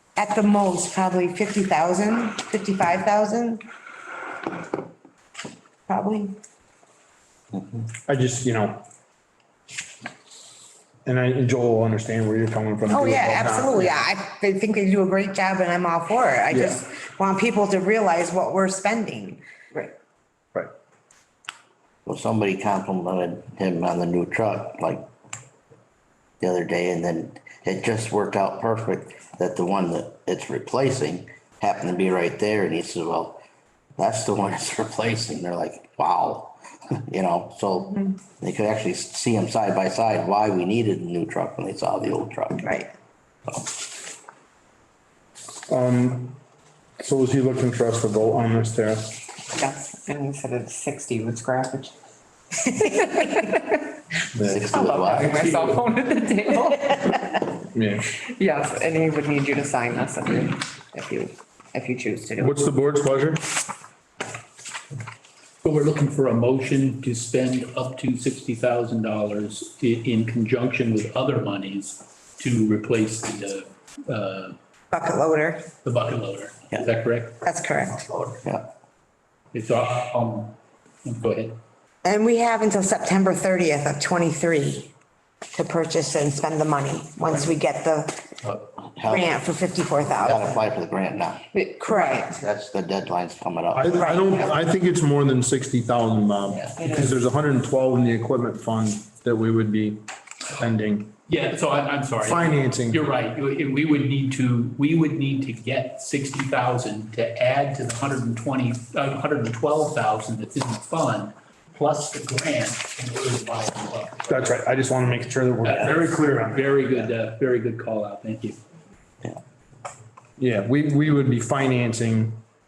at the most, probably fifty thousand, fifty-five thousand. Probably. I just, you know. And I, and Joel will understand where you're coming from. Oh, too, yeah, about not- absolutely. I I think they do a great job and I'm all for it. I Yeah. just want people to realize what we're spending. Right. Right. Well, somebody complimented him on the new truck, like the other day, and then it just worked out perfect that the one that it's replacing happened to be right there, and he said, well, that's the one it's replacing, they're like, wow, you know, so they could actually see them side by side, why we needed the new truck when they saw the old truck. Right. So is he looking for us to vote on this, Tara? Yes, and instead of sixty with scrappage. Six I to love having what? my cell phone at the table. Yeah. Yes, and he would need you to sign this if you, if you, if you choose to do it. What's the board's pleasure? So we're looking for a motion to spend up to sixty thousand dollars in, conjunction with other monies to replace the, uh, Bucket loader. the bucket loader. Yeah. Is that correct? That's correct. Yeah, It's, um, go ahead. And we have until September thirtieth of twenty-three to purchase and spend the money, once we get the grant for fifty-four Gotta thousand. apply for the grant now, Correct. that's, the deadline's coming I, up. I don't, I think it's more than sixty thousand, Bob, because there's hundred and twelve in the equipment fund that we would be spending. Yeah, so I, I'm sorry. Financing. You're right. You- We would need to, we would need to get sixty thousand to add to the hundred and twenty, uh, hundred and twelve thousand that's in the fund, plus the grant in order to buy the bucket. That's right. I just want to make sure that Uh, we're, Very clear, uh, very good, uh, very good call out, thank you. yeah, we, we would be financing